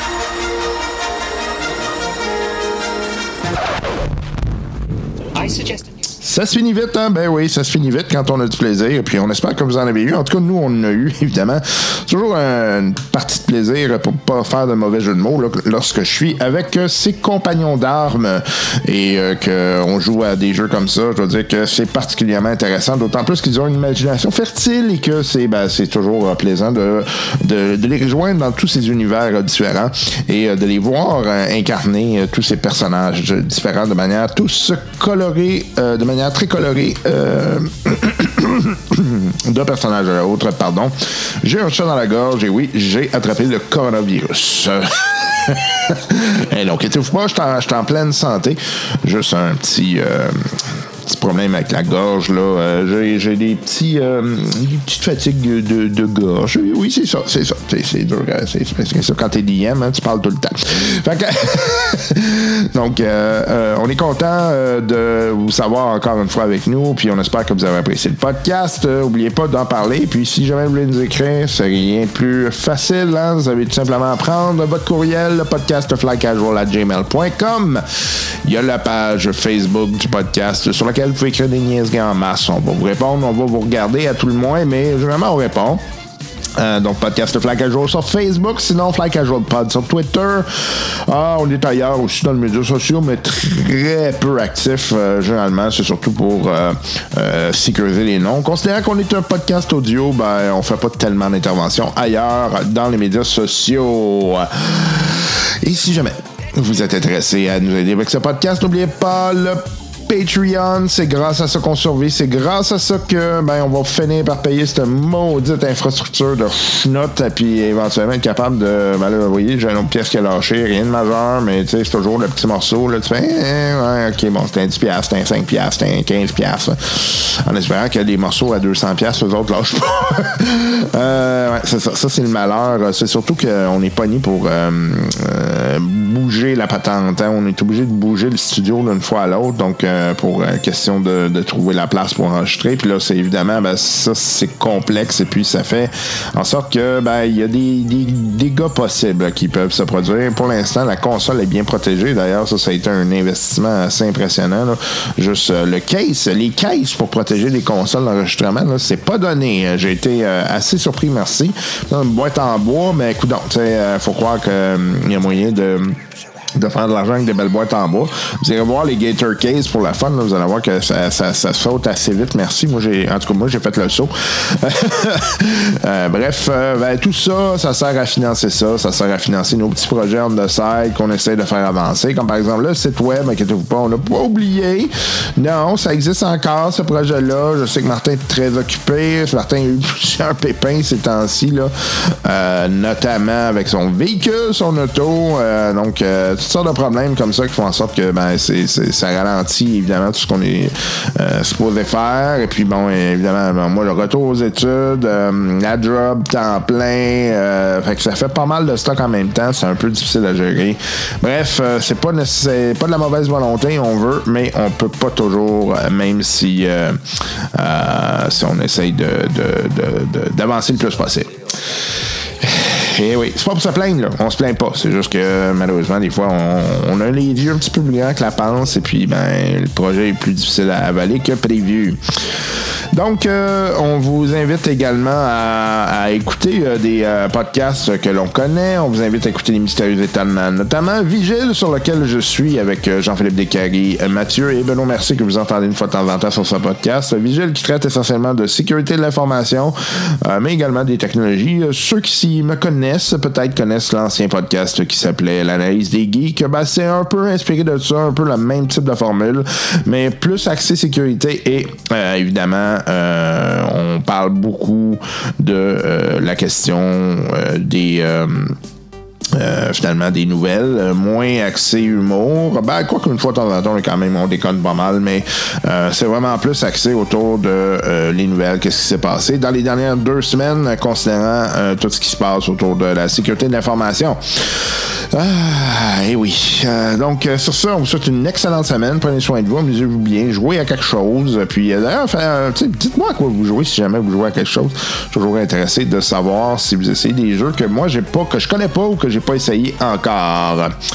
I suggest a new Ça se finit vite, hein? Ben oui, ça se finit vite quand on a du plaisir. Et puis on espère que vous en avez eu. En tout cas, nous, on en a eu, évidemment. Toujours une partie de plaisir pour pas faire de mauvais jeu de mots là, lorsque je suis avec euh, ses compagnons d'armes et qu'on joue à des jeux comme ça. Je dois dire que c'est particulièrement intéressant, d'autant plus qu'ils ont une imagination fertile et que c'est ben, c'est toujours euh, plaisant de, de, de les rejoindre dans tous ces univers euh, différents et euh, de les voir euh, incarner euh, tous ces personnages euh, différents de manière tous colorés, euh, de manière très colorée. euh, de personnage à l'autre, pardon. J'ai un chat dans la gorge et oui, j'ai attrapé le coronavirus. et Eh, donc, inquiétez-vous pas, je suis en- je suis en pleine santé. Juste un petit, euh, petit problème avec la gorge, là. Euh, j'ai- j'ai des petits euh, des petites fatigues de, de gorge. Oui, Oui, c'est ça, c'est ça. C'est- C'est dur, euh, c'est c'est ça. Quand t'es DM, hein, tu parles tout le temps. Fait que- donc, euh, euh, on est content euh, de vous savoir encore une fois avec nous, puis on espère que vous avez apprécié le podcast. Euh, N'oubliez pas d'en parler, puis si jamais vous voulez nous écrire, c'est rien de plus facile. hein. Vous avez tout simplement à prendre votre courriel, le podcast gmail.com. Il y a la page Facebook du podcast sur laquelle vous pouvez écrire des niaiseries en masse. On va vous répondre, on va vous regarder à tout le moins, mais généralement, on répond. Euh, donc, podcast Fly Casual sur Facebook, sinon Fly Casual Pod sur Twitter. Ah, on est ailleurs aussi dans les médias sociaux, mais très peu actifs. euh, généralement, c'est surtout pour euh, euh, sécuriser les noms. Considérant qu'on est un podcast audio, ben, on fait pas tellement d'interventions ailleurs dans les médias sociaux. Et si jamais vous êtes intéressé à nous aider avec ce podcast, n'oubliez pas le Patreon, c'est grâce à ça qu'on survit, c'est grâce à ça que ben on va finir par payer cette maudite infrastructure de chenottes et puis éventuellement être capable de ben là, vous voyez, j'ai une autre pièce qui a lâché, rien de majeur, mais tu sais, c'est toujours le petit morceau là, tu fais eh, ouais, OK, bon, c'est un 10 c'est un 5 c'est un 15 en espérant que les morceaux à 200 pièces les autres lâchent pas. Euh, ouais, c'est ça, ça c'est le malheur, c'est surtout qu'on est pogné pour euh, euh, bouger bouger la patente. hein. On est obligé de bouger le studio d'une fois à l'autre, donc euh, pour euh, question de, de trouver la place pour enregistrer. Puis là, c'est évidemment, ben, ça, c'est complexe et puis ça fait en sorte que ben, il y a des, des dégâts possibles là, qui peuvent se produire. Pour l'instant, la console est bien protégée. D'ailleurs, ça, ça a été un investissement assez impressionnant. là. Juste euh, le case, les cases pour protéger les consoles d'enregistrement, là, c'est pas donné. Euh, J'ai été euh, assez surpris, merci. Dans Une boîte en bois, mais écoute, il euh, faut croire qu'il y a moyen de de faire de l'argent avec des belles boîtes en bois. Vous irez voir les Gator Case pour la fun. là. Vous allez voir que ça, ça- ça saute assez vite. Merci. Moi, j'ai, en tout cas, moi, j'ai fait le saut. Euh, bref, euh, ben, tout ça, ça sert à financer ça. Ça sert à financer nos petits projets on the side qu'on essaie de faire avancer. Comme par exemple le site web, inquiétez-vous pas, on n'a pas oublié. Non, ça existe encore, ce projet-là. Je sais que Martin est très occupé. Martin a eu plusieurs pépins ces temps-ci, là. Euh, notamment avec son véhicule, son auto. euh, donc, euh, toutes sortes de problèmes comme ça qui font en sorte que ben, c'est- c'est- ça ralentit évidemment tout ce qu'on est euh, supposé faire. Et puis, bon, évidemment, ben, moi, le retour aux études, euh, la job, temps plein. euh, fait que ça fait pas mal de stock en même temps. C'est un peu difficile à gérer. Bref, euh, c'est pas, nécess- c'est pas de la mauvaise volonté, on veut, mais on peut pas toujours, euh, même si, euh, euh, si on essaye de- de- de- de- d'avancer le plus possible. Eh oui, c'est pas pour se plaindre, là. On se plaint pas. C'est juste que, malheureusement, des fois, on, on a les yeux un petit peu plus grands que la panse, et puis, ben, le projet est plus difficile à avaler que prévu. Donc, euh, on vous invite également à, à écouter euh, des euh, podcasts que l'on connaît. On vous invite à écouter Les Mystérieux Étonnants, notamment Vigile, sur lequel je suis avec euh, Jean-Philippe Descaries, euh, Mathieu et Benoît Merci, que vous entendez une fois de temps en temps sur ce podcast. Vigile qui traite essentiellement de sécurité de l'information, euh, mais également des technologies. Euh, Ceux qui s'y me connaissent, peut-être connaissent l'ancien podcast qui s'appelait L'analyse des geeks. Ben, c'est un peu inspiré de ça, un peu le même type de formule, mais plus axé sécurité et euh, évidemment, euh, on parle beaucoup de euh, la question euh, des. euh, euh, finalement des nouvelles, euh, moins axé humour. Ben, quoi qu'une fois de temps en temps, on est quand même, on déconne pas mal, mais euh, c'est vraiment plus axé autour de euh, les nouvelles, qu'est-ce qui s'est passé dans les dernières deux semaines, euh, considérant euh, tout ce qui se passe autour de la sécurité de l'information. Ah, et oui. Euh, donc, euh, sur ça, on vous souhaite une excellente semaine. Prenez soin de vous, amusez-vous bien, jouez à quelque chose. Puis, euh, d'ailleurs, fa- euh, tu sais, dites-moi à quoi vous jouez si jamais vous jouez à quelque chose. Je suis toujours intéressé de savoir si vous essayez des jeux que moi, j'ai pas, que je connais pas ou que j'ai pas essayé encore.